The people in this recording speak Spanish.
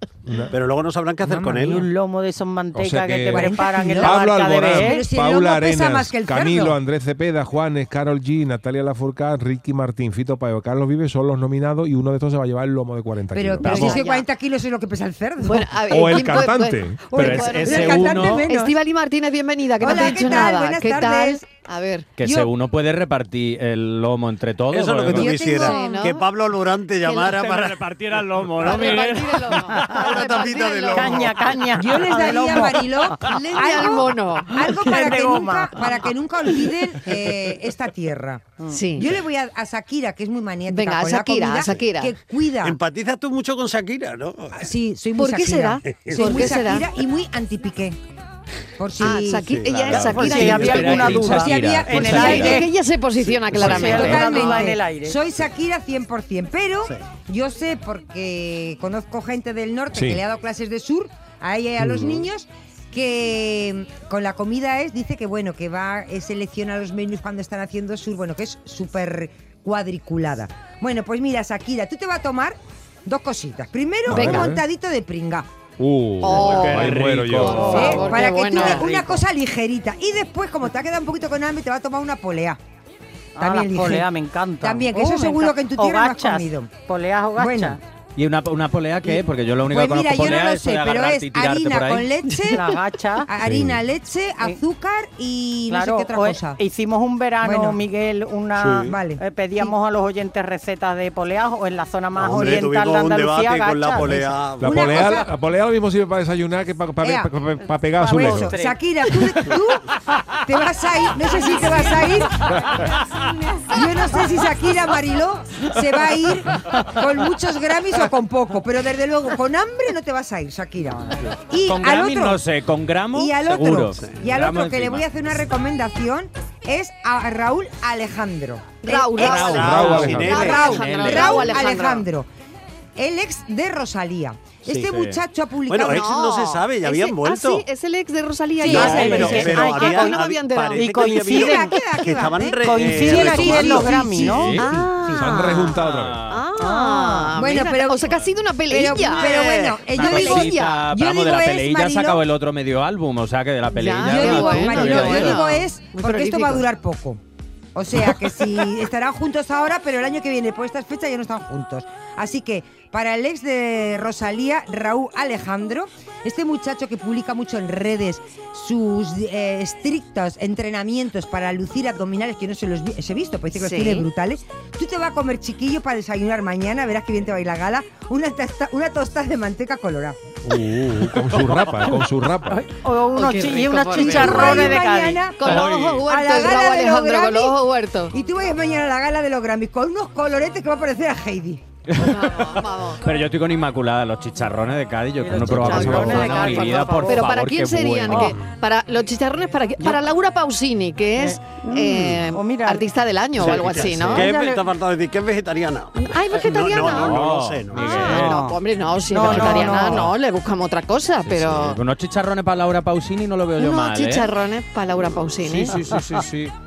No. Pero luego no sabrán qué hacer Mamma con Y él. un lomo de esos mantecas que, que- te 40 preparan en la kilos. Pablo barca de Alborán, Bebé. Pero si el Paula lomo pesa Arenas, más que el cerdo. Camilo, Andrés Cepeda, Juanes, Carol G, Natalia Lafourcade, Ricky Martín, Fito Payo, Carlos Vives son los nominados y uno de estos se va a llevar el lomo de 40 Pero, kilos. pero si Vamos. es que 40 kilos es lo que pesa el cerdo. Bueno, a ver, O el ¿quién puede- cantante. puede- Oye, Pero es- claro, ese el cantante uno- menos. Estivali Martínez, bienvenida, que no Hola, te he ¿qué dicho tal? nada. Buenas ¿Qué tardes. tal? A ver. Que Yo- según uno puede repartir el lomo entre todos. pues, Eso es lo que porque Yo tú quisieras. tengo- Sí, ¿no? Que Pablo Lorante llamara no- para. repartiera el lomo, Para ¿no, repartir Miguel? el lomo, para Una tapita repartir el de lomo. lomo. Caña, caña. Yo les daría, Lomo. Mariló, Leña al mono. algo Que para de que, goma. nunca, para que nunca olviden eh, esta tierra. Mm. Sí. Yo le voy a, a Shakira, que es muy maniática Venga, a con la Shakira, comida, a Shakira. que cuida. Empatizas tú mucho con Shakira, ¿no? Sí, soy muy ¿Por qué Shakira. será? Soy ¿Por muy qué será? Shakira y muy antipiqué. Por si... Ah, Shakira, ella es claro. Shakira. Por y si había Shakira. alguna duda. Si había- en Sí, el hay- es que aire. ella se posiciona claramente. sí, ¿eh? Totalmente. Totalmente. en el aire. Soy Shakira 100%, pero yo sé porque conozco gente del norte Sí. que le ha dado clases de sur a ella y a los niños que mm, con la comida es, dice que bueno, que va, eh, selecciona los menús cuando están haciendo sur, bueno, que es súper cuadriculada. Bueno, pues mira, Shakira, tú te vas a tomar dos cositas. Primero, Venga. un montadito de pringa. Uh, Oh, ahí qué muero rico. yo. Por ¿eh? Oh, favor, para qué que bueno. tú Qué una rico. cosa ligerita. Y después, como te ha quedado un poquito con hambre, te va a tomar una polea. Ah, las ligera. poleas, me encanta. También, que eso seguro que en tu tierra no has comido. Poleas o Bueno. gachas. ¿Y una, una polea qué es? Porque yo lo único Pues que mira, conozco yo no polea lo es eso sé, de pero agarrarte es y tirarte por harina ahí. con leche, La gacha. a- harina, leche, azúcar y Claro, no sé qué o- e, otra cosa. hicimos un verano, Bueno. Miguel, una Sí. Vale. eh, pedíamos a los oyentes recetas de poleas o en la zona más Hombre, oriental de tuvimos un Andalucía. debate gachas. con la polea. La Una polea, cosa- la polea lo mismo sirve para desayunar que para, Ea. pegar a su Por lejos. eso, Shakira, tú, tú te vas a ir, no sé si te vas a ir. Yo no sé si Shakira Mariló se va a ir con muchos Grammys o con poco, pero desde luego con hambre no te vas a ir, Shakira. Y Con al Grammy otro, no sé, con gramos y al seguro. otro, y al Gramos otro que le encima. voy a hacer una recomendación es a Raúl Alejandro. Raúl, El ex- Raúl, Raúl Raúl, Alejandro. Raúl, Raúl, Raúl Alejandro. Raúl Alejandro. El ex de Rosalía. Sí, este sí. muchacho ha publicado. Bueno, ex no se sabe, ya habían Ese- vuelto. Ah, sí, es el ex de Rosalía. Sí, ya es sé, el pero- ex. ah, Ay, ah, había- hoy no me había enterado. parece Y que había- coinciden. Queda, queda, que estaban ¿eh? re- Coinciden eh, aquí en los sí, Grammy, sí, ¿no? sí. Ah. Se han rejuntado otra vez. Ah, Bueno, mira, pero- o sea, que ha sido una pero, peleilla. pero bueno, eh, Una yo digo, peleita, yo vamos, digo de la es, peleilla se Mariló, acabó el otro medio álbum, o sea que de la peleilla. Ya, yo qué digo, bueno, Mariló, qué yo bueno. digo es Muy porque esto prolífico. va a durar poco. O sea que si estarán juntos ahora, pero el año que viene por estas fechas ya no están juntos. Así que para el ex de Rosalía, Raúl Alejandro, este muchacho que publica mucho en redes sus eh, estrictos entrenamientos para lucir abdominales, que yo no se los vi- os he visto, parece que Sí. los tiene brutales, tú te vas a comer chiquillo para desayunar mañana, verás que bien te va a ir la gala, una, tosta- una tostada de manteca colorada. Uh, con su rapa, con su rapa. O unos qué chi- y rico, unos por chicharrones de Dios. Cádiz. Mañana- con los ojos A la huertos, el gala de Raúl los Alejandro, con los Grammy. ojos huertos. Y tú vayas mañana a la gala de los Grammys con unos coloretes que va a parecer a Heidi. Vamos, vamos. Pero yo estoy con Inmaculada, los chicharrones de Cádiz, yo Y que no los he probado cosa más chicharrones de buena en mi Cádiz, vida, por por Pero para favor, quién qué serían? bueno. Que- para los chicharrones para quién? Para Laura Pausini, que es mm, eh, o mira- artista del año o algo así, ¿no? ¿Qué Ya es, le- te ha faltado decir? ¿Qué es vegetariana? Ay, vegetariana. No, no, no, no lo No, sé. No, lo Miguel. sé. Ah, no, hombre, no, si es No, no, vegetariana, no, no. le buscamos otra cosa, pero Unos chicharrones para Laura Pausini no lo veo yo unos mal, ¿eh? chicharrones para Laura Pausini. Sí, sí, sí, sí, sí.